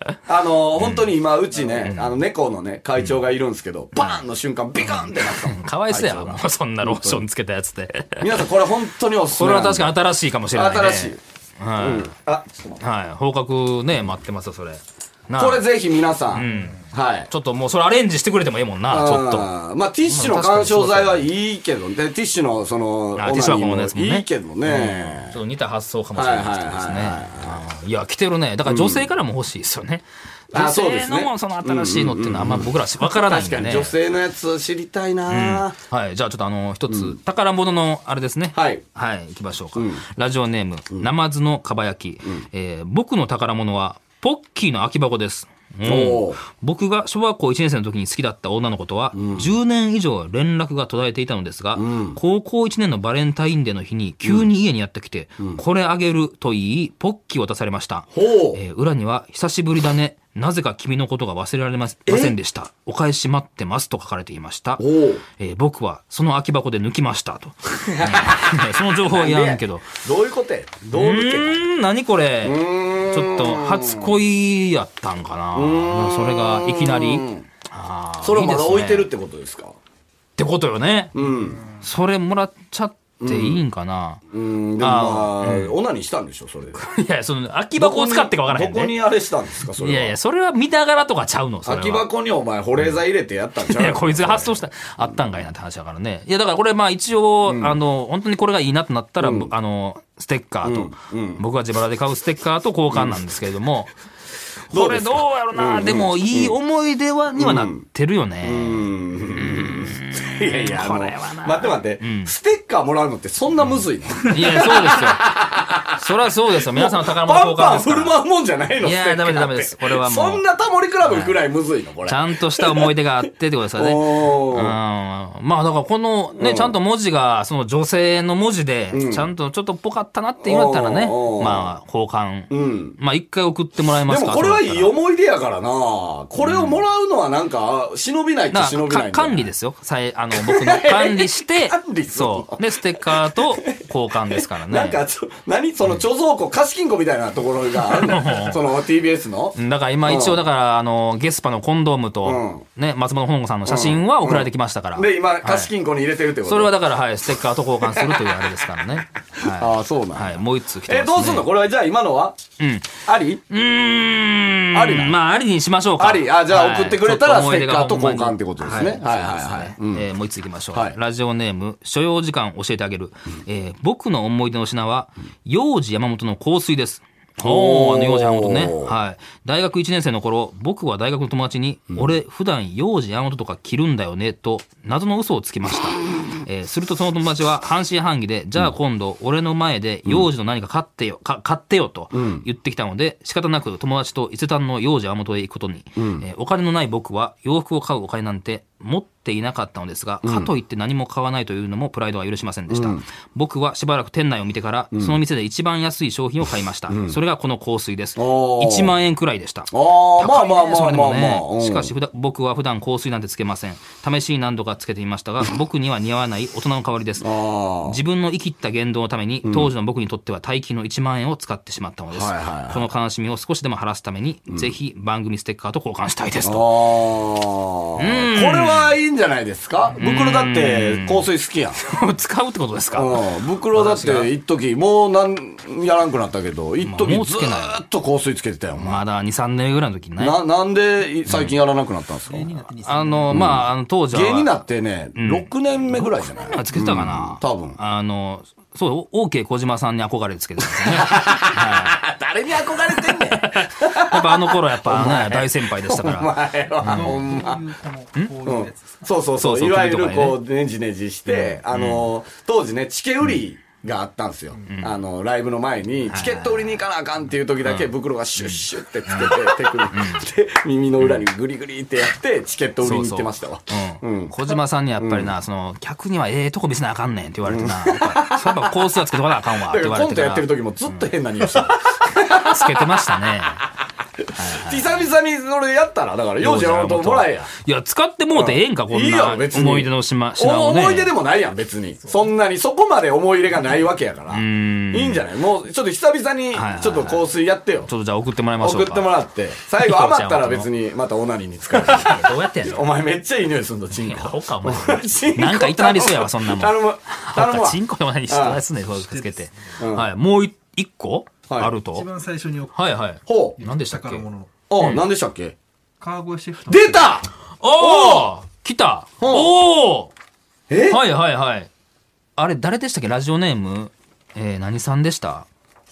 あの、本当に今、うちね、あの、猫のね、会長がいるんですけど、バーンの瞬間、ビカンってなったもんかわいそうやろ、もうそんなローションつけたやつで。皆さん、これ本当におすすそめれなんはで。確かに新しいかもしれないね。新しい。はい。うんあ、ちょっと待はい。方角ね、待ってますよ、それ。なあってこれぜひ皆さんん、はい。ちょっともうそれアレンジしてくれてもええもんな、ちょっと。あーまあ、ティッシュの干渉剤はいいけどね、でティッシュのその、オあティッシュ箱ナのニやーもつもねいいけどね。ちょっと似た発想かもしれないですはね。いはいはいはいうんいや、来てるね。だから女性からも欲しいですよね。あ女そうです性ねのもその新しいのっていうのはあんま僕らしわからないん確でかにね。女性のやつ知りたいなはい、じゃあちょっとあの、一つ、宝物のあれですね。はいはい、行きましょうか。ラジオネーム、ナマズのかば焼き。えー僕の宝物は、ポッキーの空き箱です。おー僕が小学校1年生の時に好きだった女の子とは、10年以上連絡が途絶えていたのですが、高校1年のバレンタインデーの日に急に家にやってきて、これあげると言い、ポッキーを渡されました。ほうえー裏には、久しぶりだね。なぜか君のことが忘れられませませんでした。お返し待ってますと書かれていました。おうえー僕はその空き箱で抜きました と。ねねその情報はいらんけど。どういうことやどうう抜けたーん、何これーんちょっと初恋やったんかな。まあそれがいきなり。あーそれをまだ置いてるっですねてことですかってことよね。うん。それもらっちゃっていいんかな。うん、でもまあ、オナニーしたんでしょ、それ。いや、その空き箱を使ってか分からへんどこね。にあれしたんですか、そいやいれや、は。それは見ながらとかちゃうの。それ空はき箱にお前、保冷剤入れてやったんちゃういや、こいつが発想した、あったんかいなって話だからね。いや、だからこれ、まあ一応、あの、本当にこれがいいなとなったら、ぼあの、ステッカーと、僕が自腹で買うステッカーと交換なんですけれども、どこうでれすどうやろな、でもいい思い出は、にはなってるよね。いやいや、あの、こ待れはなって待って、ステッカーもらうのってそんなむずいのいや、そうですよ。そりゃそうですよ。皆さんの宝物パン交換パンです振かるら。舞うもんじゃないのいやステッカーってダメですダメですこれはもうそんなタモリクラブぐらいむずいの、これち。ゃんとした思い出があってってことですよね。 おうんーまあだからこのね、ちゃんと文字が、その女性の文字で、ちゃんとちょっとっぽかったなって言われたらねおーお、ーまあ交換。うん。まあ一回送ってもらえまですもかこれはいいそうだっ思い出やからなこれをもらうのはなんか、忍びないたとら忍びだかないんらか管理ですよ。さえ、あの、僕の管理し て、管理するのそう。で、ステッカーと交換ですからね。なんか、ちょ 何その貯蔵庫、貸金庫みたいなところがあるの その TBS のうんだから今一応だから、あの、ゲスパのコンドームと、ね、松本本郷さんの写真は送られてきましたから。で、今、はい貸金庫に入れてるってこと、それはだから、はい、ステッカーと交換するというあれですか らね。あはあ、そうい。なん、はい、もう一通来てます、ね。え、どうすんのこれは、じゃあ今のはうん。ありうーん。ありなまあ、ありにしましょうか。ありあじゃあ送ってくれたらはいちょっと思ステッカーい出がと交換ってことですねほんまにはいはいはいそうですねえーもう一ついきましょう。はいラジオネーム、所要時間教えてあげる。えー僕の思い出の品は、幼児山本の香水です。おおーおあの幼児山本ね。おーはい。大学1年生の頃、僕は大学の友達に、俺、普段幼児山本とか着るんだよね、と、謎の嘘をつきました。えーするとその友達は半信半疑で、じゃあ今度、俺の前で幼児の何か買ってよ、か買ってよと言ってきたので、仕方なく友達と伊勢丹の幼児山本へ行くことに、えーお金のない僕は洋服を買うお金なんて持っていなかったのですが、かといって何も買わないというのもプライドは許しませんでした。僕はしばらく店内を見てから、その店で一番安い商品を買いました。それがこの香水です。おー1万円くらいでした。ああ、ま高あいねまあまそあれでまあもまあ。うんね。しかし、普段僕は普段香水なんてつけません。試しに何度かつけてみま したが、僕には似合わない大人の代わりです。あ自分の生きった言動のために、当時の僕にとっては大金の1万円を使ってしまったのです。はいはいはいこの悲しみを少しでも晴らすために、ぜひ番組ステッカーと交換したいであ。すああ。と。これはいいんじゃないですか袋だって香水好きやん。 使うってことですかうん、袋だって一時もうなんやらんくなったけど一時もうずつけないーっと香水つけてたよお前まだ2、3年ぐらいの時にね。ななんでい最近やらなくなったんですか、芸人になって2000あの、まあ、あの、当時は。芸になってね、6年目ぐらいじゃないあつけてたかな、うん多分あの、そう、オーケー小島さんに憧れてつけてたんですよね。誰に憧れてんねんやっぱあの頃や っぱね、大先輩でしたからお。前はほんまこういうこのこういうやつですかそうそうそうそうそういわゆ首るとかにねこうねじねじして、あの当時ねチケ売りがあったんですよ、あのライブの前にチケット売りに行かなあかんっていう時だけ袋がシュッシュッってつけて手首で耳の裏にグリグリってやってチケット売りに行ってましたわうんうん小島さんにやっぱりな、その客にはええとこ見せなあかんねんって言われてな、やっぱそうやっぱコースはつけとかなあかんわってだか言わられコてントやってるか時もずっと変な匂いしてたらつけてましたね。 久々にそれやったらだから 幼児のともらえやいや、使ってもうてええんか、こんいいなよ別に思い出の品品おをね。思い出でもないやん別にそんなにそこまで思い入れがないわけやからいいんじゃないもうちょっと久々にはいはいちょっと香水やってよちょっとじゃあ送ってもらいましょ送うっか。てもらって最後余ったら別にまたオナニーに使う いやどうやってやんのお前めっちゃいい匂いすんのチンいやコほかお前チン コなんか痛なりそうやわそんなもん頼む頼むなんわかチンコの前にしてますね、そうつけて。うんはい、もうい一個はいある一と。番最初に送っはいはい。ほう何でしたっけ宝物のあ何でしたっけ川越シェフの出たおお来たおおえはいはいはい。あれ、誰でしたっけラジオネームえー、何さんでした